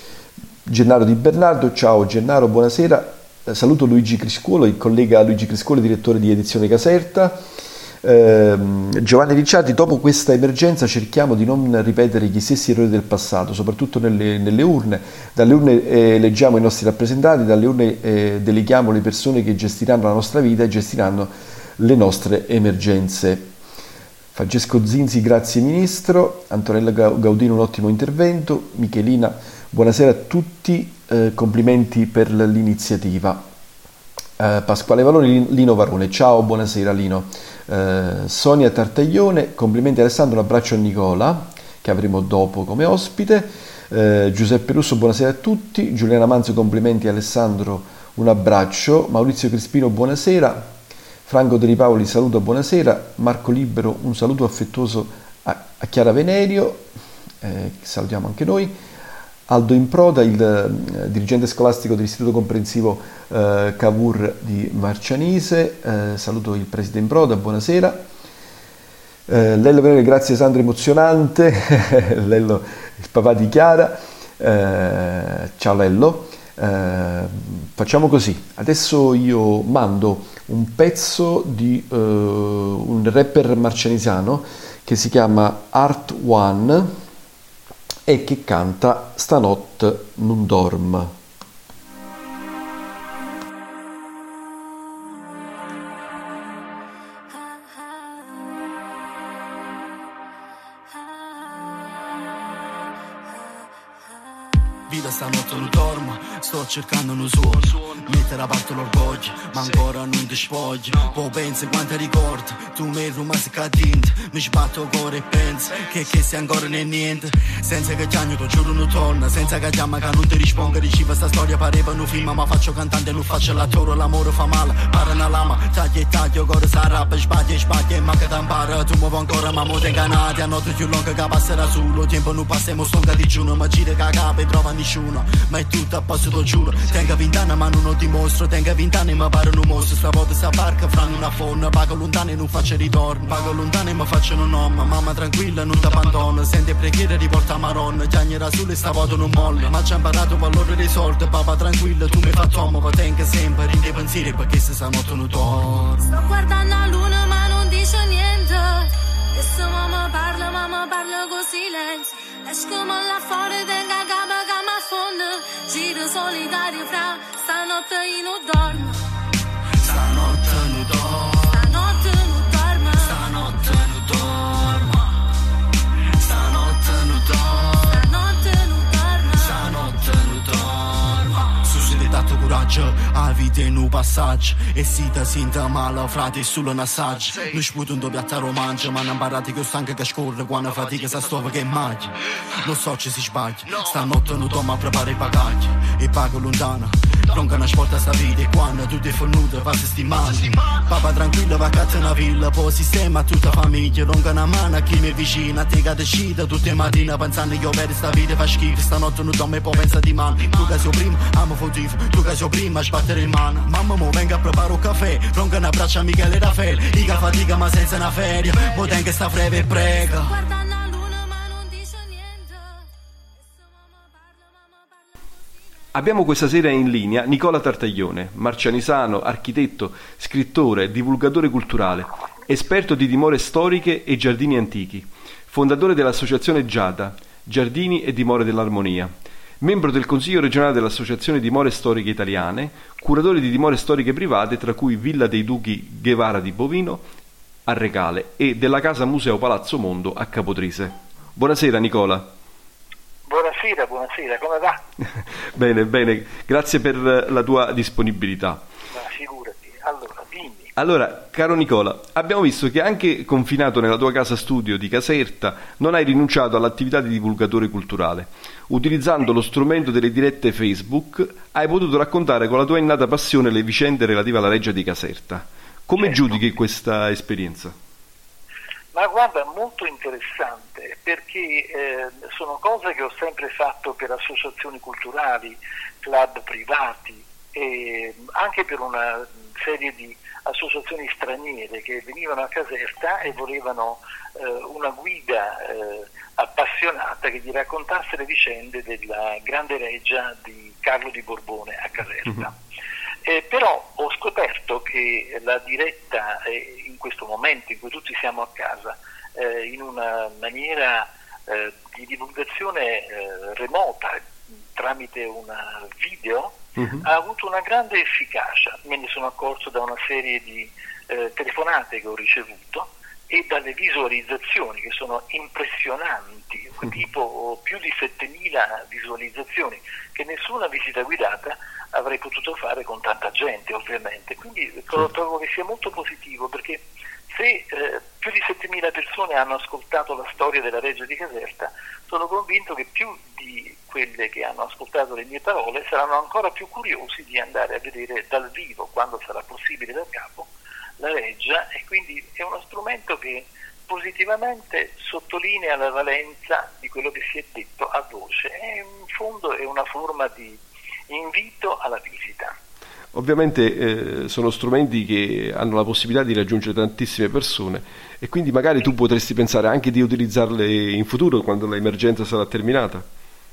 Gennaro Di Bernardo, ciao Gennaro, buonasera. Saluto Luigi Criscuolo, il collega Luigi Criscuolo, direttore di Edizione Caserta. Eh, Giovanni Ricciardi, dopo questa emergenza cerchiamo di non ripetere gli stessi errori del passato, soprattutto nelle, nelle urne. Dalle urne eh, eleggiamo i nostri rappresentanti, dalle urne eh, deleghiamo le persone che gestiranno la nostra vita e gestiranno le nostre emergenze. Francesco Zinzi, grazie Ministro. Antonella Gaudino, un ottimo intervento. Michelina, buonasera a tutti, eh, complimenti per l'iniziativa. Eh, Pasquale Valoni, Lino Varone, ciao, buonasera Lino. Eh, Sonia Tartaglione, complimenti Alessandro, un abbraccio a Nicola che avremo dopo come ospite. Eh, Giuseppe Russo, buonasera a tutti. Giuliana Manzo, complimenti Alessandro, un abbraccio. Maurizio Crispino, buonasera. Franco De Ripaoli, saluto, buonasera. Marco Libero, un saluto affettuoso a, a Chiara Venerio, eh, salutiamo anche noi. Aldo Improda, il eh, dirigente scolastico dell'Istituto Comprensivo eh, Cavour di Marcianise, eh, saluto il presidente Improda, buonasera. Eh, Lello Venere, grazie Sandro, emozionante, Lello, il papà di Chiara, eh, ciao Lello. Eh, facciamo così, adesso io mando un pezzo di un rapper marcianisano che si chiama Art One e che canta Stanotte non dorm. Cercando un suono Mettere a parte l'orgoglio, ma ancora non ti spoglio Poi pensi quanto ricordo, tu mi rimasi cadente Mi sbatto cuore e penso che, che sei ancora né niente. Senza che chiami, ti giuro non torna Senza che chiama che non ti risponda Diceva sta storia pareva un film Ma faccio cantante, non faccio l'attore L'amore fa male, para una lama Taglia e taglio, cuore si arrabba Sbaglia e sbaglia e manca d'ampara Tu muovo ancora, ma mo te ingannati A notte più lunga che passerà solo Tempo non passa e mo sto digiuno Ma gira che capo e trova nessuno. Ma è tutto a passo, te giuro. Tenga vent'anni ma non ho dimostro. Tenga vent'anni ma pare un mostro. Stavolta sta barca fra una fonna. Pago lontano e non faccio ritorno. Pago lontano e mi faccio un nome Mamma tranquilla non ti abbandono Sente preghiera riporta a Maronna Chiagnerà sulle stavolta non molla. Ma ci ha imparato valore dei soldi Papà tranquilla tu mi fai tomo. Ma tenga sempre in dei pensieri Perché se stanotte non torno. Sto guardando la luna ma non dice niente. Se mamma parla, mamma parla con silenzio. Escono là fuori, tenga Giro solitario fra stanotte io non dormo Stanotte non dormo Stanotte non dormo Stanotte non dormo Stanotte non dormo Stanotte non dormo Stanotte non dormo Su siete dato coraggio A vita in un passaggio E si ti sente male frate solo un assaggio Non sputo un doppio a romanzo Ma non imparate che stanco che scorre Quando fatica sa stova che maglia Lo so ci si sbaglia Stanotte non dormo a preparare i bagagli E pago lontano Pronca una sporta sta vita E quando tu ti fornuto passi stimando Papà tranquillo va a una villa Poi sistema tutta famiglia Ronca una mano a chi mi è vicino A te che decida tutte le mattine Pensando io per sta vita fa schifo Stanotte non dormo e poi pensa di mano Tu che sei prima amo fotivo Tu che sei prima sbattere in mano Mamma mo venga a preparare un caffè. Ronca un abbraccio a Michele Raffaele Ica fatica ma senza una feria. Mo tenga sta freve e prega. Abbiamo questa sera in linea Nicola Tartaglione, marcianisano, architetto, scrittore, divulgatore culturale, esperto di dimore storiche e giardini antichi, fondatore dell'associazione Giada, Giardini e Dimore dell'Armonia, membro del Consiglio regionale dell'Associazione Dimore Storiche Italiane, curatore di dimore storiche private tra cui Villa dei Duchi Guevara di Bovino a Regale e della Casa Museo Palazzo Mondo a Capotrise. Buonasera Nicola. Buonasera, buonasera, come va? Bene, bene, grazie per la tua disponibilità. Ma figurati, allora dimmi. Allora, caro Nicola, abbiamo visto che anche confinato nella tua casa studio di Caserta non hai rinunciato all'attività di divulgatore culturale. Utilizzando lo strumento delle dirette Facebook hai potuto raccontare con la tua innata passione le vicende relative alla reggia di Caserta. Come Certo. giudichi questa esperienza? Ma guarda, molto interessante perché eh, sono cose che ho sempre fatto per associazioni culturali, club privati e anche per una serie di associazioni straniere che venivano a Caserta e volevano eh, una guida eh, appassionata che gli raccontasse le vicende della grande reggia di Carlo di Borbone a Caserta. Mm-hmm. Eh, però ho scoperto che la diretta eh, in questo momento in cui tutti siamo a casa, eh, in una maniera eh, di divulgazione remota tramite un video, uh-huh. ha avuto una grande efficacia. Me ne sono accorto da una serie di eh, telefonate che ho ricevuto e dalle visualizzazioni che sono impressionanti, uh-huh. tipo più di 7000 visualizzazioni che nessuna visita guidata avrei potuto fare con tanta gente ovviamente. Quindi certo. trovo che sia molto positivo perché se eh, più di 7.000 persone hanno ascoltato la storia della Reggia di Caserta, sono convinto che più di quelle che hanno ascoltato le mie parole saranno ancora più curiosi di andare a vedere dal vivo, quando sarà possibile da capo, la Reggia e quindi è uno strumento che positivamente sottolinea la valenza di quello che si è detto a voce. È, in fondo è una forma di invito alla visita. Ovviamente eh, sono strumenti che hanno la possibilità di raggiungere tantissime persone e quindi magari tu potresti pensare anche di utilizzarle in futuro quando l'emergenza sarà terminata.